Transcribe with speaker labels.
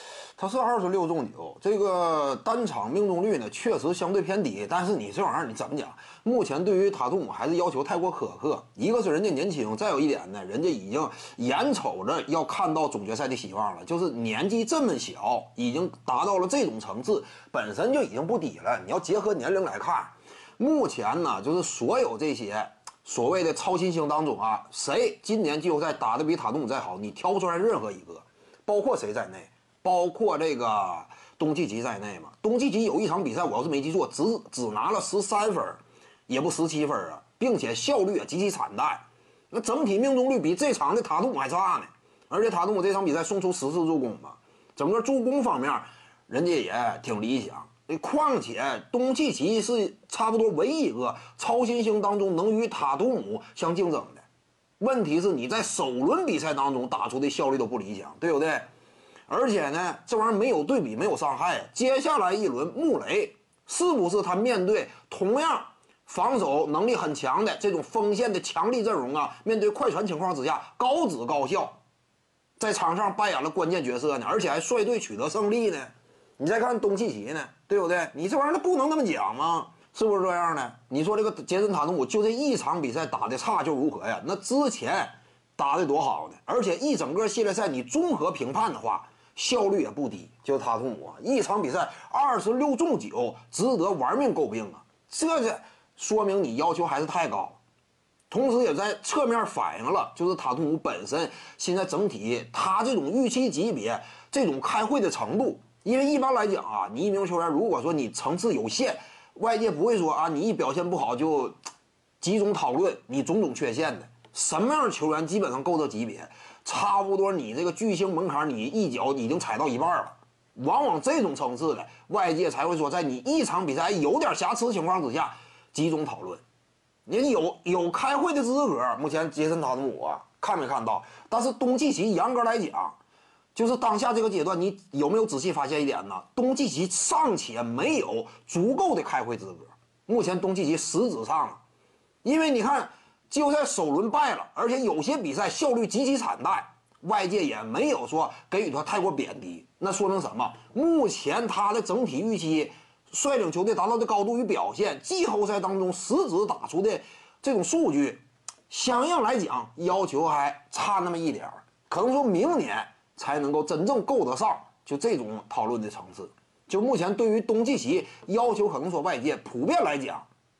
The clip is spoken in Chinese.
Speaker 1: 他是二十六中九，这个单场命中率呢确实相对偏低。但是你这玩意儿你怎么讲？目前对于塔图姆还是要求太过苛刻。一个是人家年轻，再有一点呢，人家已经眼瞅着要看到总决赛的希望了。就是年纪这么小，已经达到了这种层次，本身就已经不低了。你要结合年龄来看，目前呢，就是所有这些。所谓的超新星当中啊，谁今年季后赛打得比塔图姆再好？你挑不出来任何一个，包括谁在内，包括这个东契奇在内嘛？东契奇有一场比赛，我要是没记错，只只拿了十三分，也不十七分啊，并且效率也极其惨淡。那整体命中率比这场的塔图姆还差呢。而且塔图姆这场比赛送出十次助攻嘛，整个助攻方面，人家也挺理想。况且东契奇是差不多唯一一个超新星当中能与塔图姆相竞争的。问题是你在首轮比赛当中打出的效率都不理想，对不对？而且呢，这玩意儿没有对比，没有伤害。接下来一轮，穆雷是不是他面对同样防守能力很强的这种锋线的强力阵容啊？面对快船情况之下，高质高效，在场上扮演了关键角色呢？而且还率队取得胜利呢？你再看东契奇呢，对不对？你这玩意儿不能那么讲吗？是不是这样的？你说这个杰森塔图姆就这一场比赛打的差就如何呀？那之前打的多好呢？而且一整个系列赛你综合评判的话，效率也不低。就塔图姆啊，一场比赛二十六中九，值得玩命诟病啊！这这说明你要求还是太高，同时也在侧面反映了就是塔图姆本身现在整体他这种预期级别、这种开会的程度。因为一般来讲啊，你一名球员如果说你层次有限，外界不会说啊，你一表现不好就集中讨论你种种缺陷的。什么样的球员基本上够这级别？差不多你这个巨星门槛，你一脚已经踩到一半了。往往这种层次的外界才会说，在你一场比赛有点瑕疵情况之下集中讨论。你有有开会的资格。目前杰森塔图姆，看没看到？但是东契奇严格来讲。就是当下这个阶段，你有没有仔细发现一点呢？东契奇尚且没有足够的开会资格。目前东契奇实质上，因为你看季后赛首轮败了，而且有些比赛效率极其惨淡，外界也没有说给予他太过贬低。那说明什么？目前他的整体预期，率领球队达到的高度与表现，季后赛当中实质打出的这种数据，相应来讲要求还差那么一点儿，可能说明年。才能够真正够得上就这种讨论的层次。就目前对于东契奇要求，可能说外界普遍来讲，